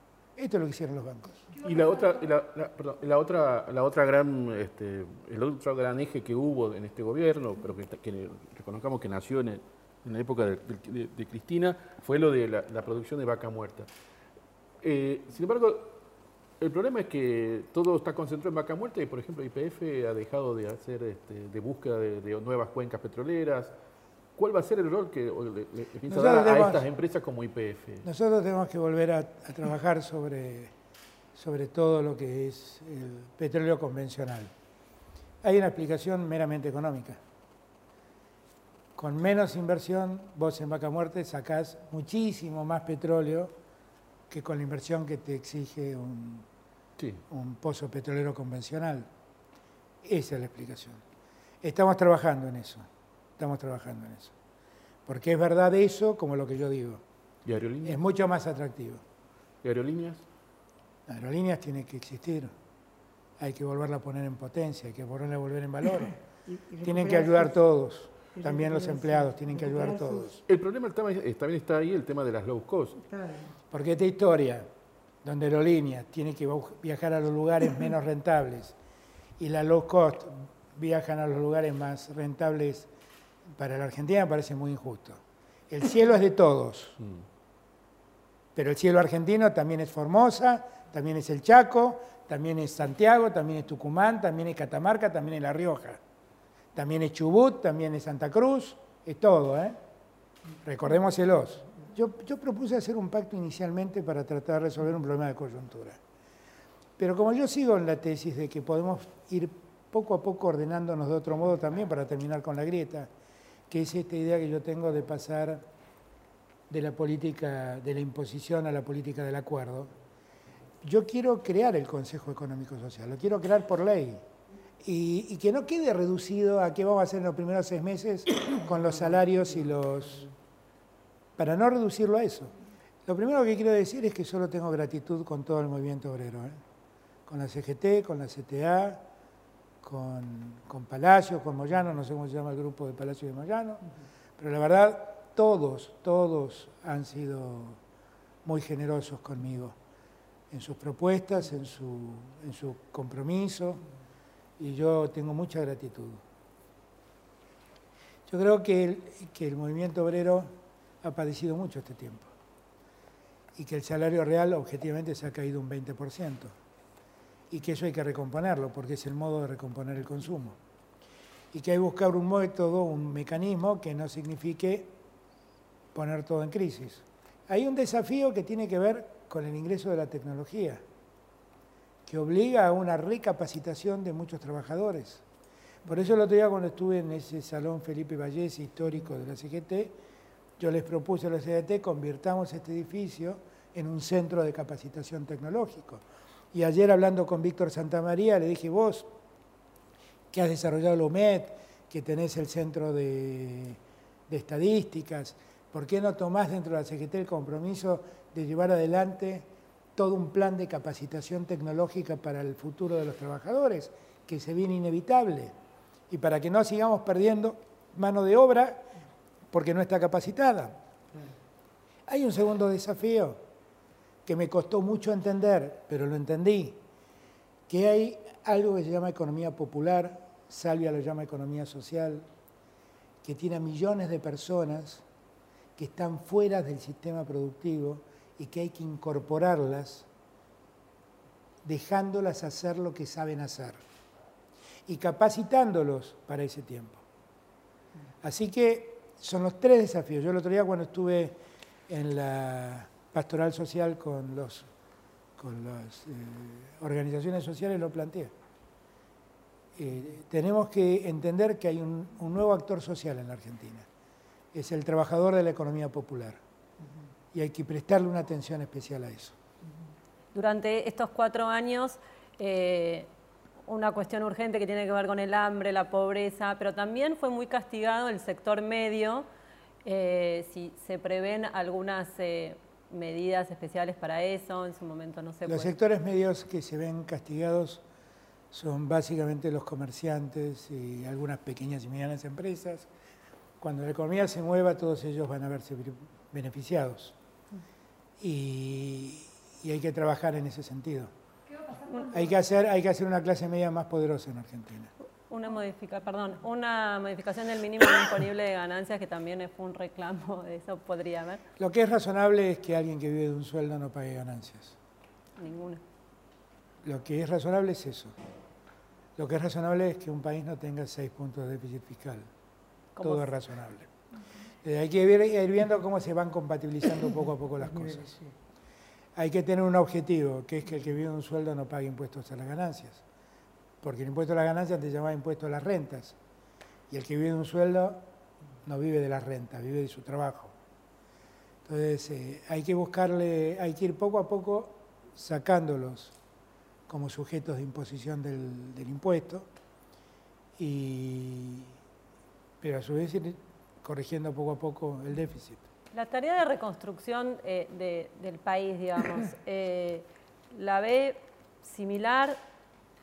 Esto es lo que hicieron los bancos. Y la otra, la, la- la otra, la otra gran, este, el otro gran eje que hubo en este gobierno, pero que, reconozcamos que nació en, en la época de, Cristina, fue lo de la, producción de vaca muerta. Eh, sin embargo, el problema es que todo está concentrado en vaca muerta y, por ejemplo, IPF ha dejado de hacer este, de búsqueda de nuevas cuencas petroleras. ¿Cuál va a ser el rol que le, le- piensa dar a tenemos- estas empresas como IPF? Nosotros tenemos que volver a, a trabajar sobre, sobre todo lo que es el petróleo convencional. Hay una explicación meramente económica. Con menos inversión, vos en Vaca Muerte sacás muchísimo más petróleo que con la inversión que te exige un, Sí. un pozo petrolero convencional. Esa es la explicación. Estamos trabajando en eso. Estamos trabajando en eso. Porque es verdad eso como lo que yo digo. ¿Y aerolíneas? Es mucho más atractivo. ¿Y aerolíneas? Aerolíneas tiene que existir. Hay que volverla a poner en potencia, hay que volverla a volver en valor. Y- y Tienen que ayudar sus- todos. También los empleados tienen que ayudar todos. El problema el tema es- también está ahí el tema de las low cost. Porque esta historia, donde Aerolíneas tiene que viajar a los lugares menos rentables y la low cost viajan a los lugares más rentables para la Argentina, me parece muy injusto. El cielo es de todos, pero el cielo argentino también es Formosa, también es el Chaco, también es Santiago, también es Tucumán, también es Catamarca, también es La Rioja, también es Chubut, también es Santa Cruz, es todo, ¿eh? Recordémoselos. Yo, yo propuse hacer un pacto inicialmente para tratar de resolver un problema de coyuntura. Pero como yo sigo en la tesis de que podemos ir poco a poco ordenándonos de otro modo también para terminar con la grieta, que es esta idea que yo tengo de pasar de la política de la imposición a la política del acuerdo, yo quiero crear el Consejo Económico Social, lo quiero crear por ley. Y, que no quede reducido a qué vamos a hacer en los primeros seis meses con los salarios y los... para no reducirlo a eso. Lo primero que quiero decir es que solo tengo gratitud con todo el movimiento obrero, ¿eh? con la CGT, con la CTA, con, con Palacio, con Moyano, no sé cómo se llama el grupo de Palacio de Moyano, pero la verdad todos, todos han sido muy generosos conmigo en sus propuestas, en su, en su compromiso, y yo tengo mucha gratitud. Yo creo que que el movimiento obrero ha padecido mucho este tiempo y que el salario real objetivamente se ha caído un 20%. Y que eso hay que recomponerlo, porque es el modo de recomponer el consumo. Y que hay que buscar un método, un mecanismo que no signifique poner todo en crisis. Hay un desafío que tiene que ver con el ingreso de la tecnología, que obliga a una recapacitación de muchos trabajadores. Por eso el otro día cuando estuve en ese salón Felipe Vallés histórico de la CGT, yo les propuse a la CGT convirtamos este edificio en un centro de capacitación tecnológico. Y ayer hablando con Víctor Santamaría le dije, vos que has desarrollado el OMED, que tenés el centro de, de estadísticas, ¿Por qué no tomás dentro de la CGT el compromiso de llevar adelante todo un plan de capacitación tecnológica para el futuro de los trabajadores, que se viene inevitable, y para que no sigamos perdiendo mano de obra porque no está capacitada? Hay un segundo desafío que me costó mucho entender, pero lo entendí, que hay algo que se llama economía popular, Salvia lo llama economía social, que tiene a millones de personas que están fuera del sistema productivo y que hay que incorporarlas dejándolas hacer lo que saben hacer y capacitándolos para ese tiempo. Así que son los tres desafíos. Yo el otro día cuando estuve en la pastoral social con, los, con las eh, organizaciones sociales lo planteé. Eh, tenemos que entender que hay un nuevo actor social en la Argentina es el trabajador de la economía popular. Y hay que prestarle una atención especial a eso. Durante estos cuatro años, eh, una cuestión urgente que tiene que ver con el hambre, la pobreza, pero también fue muy castigado el sector medio. Eh, si se prevén algunas medidas especiales para eso, en su momento no se Los sectores medios que se ven castigados son básicamente los comerciantes y algunas pequeñas y medianas empresas, cuando la economía se mueva, todos ellos van a verse beneficiados. Y, hay que trabajar en ese sentido. Hay que, hacer, hay que hacer una clase media más poderosa en Argentina. Una, modifica, perdón, una modificación del mínimo disponible de ganancias, que también fue un reclamo de eso, podría haber. Lo que es razonable es que alguien que vive de un sueldo no pague ganancias. Ninguna. Lo que es razonable es eso. Lo que es razonable es que un país no tenga seis puntos de déficit fiscal todo es razonable. Eh, hay que ir, viendo cómo se van compatibilizando poco a poco las cosas. Hay que tener un objetivo, que es que el que vive de un sueldo no pague impuestos a las ganancias. Porque el impuesto a las ganancias te llama impuesto a las rentas. Y el que vive de un sueldo no vive de las rentas, vive de su trabajo. Entonces eh, hay que buscarle, hay que ir poco a poco sacándolos como sujetos de imposición del, del impuesto y, pero a su vez ir corrigiendo poco a poco el déficit. La tarea de reconstrucción eh, del país, digamos, eh, ¿la ve similar,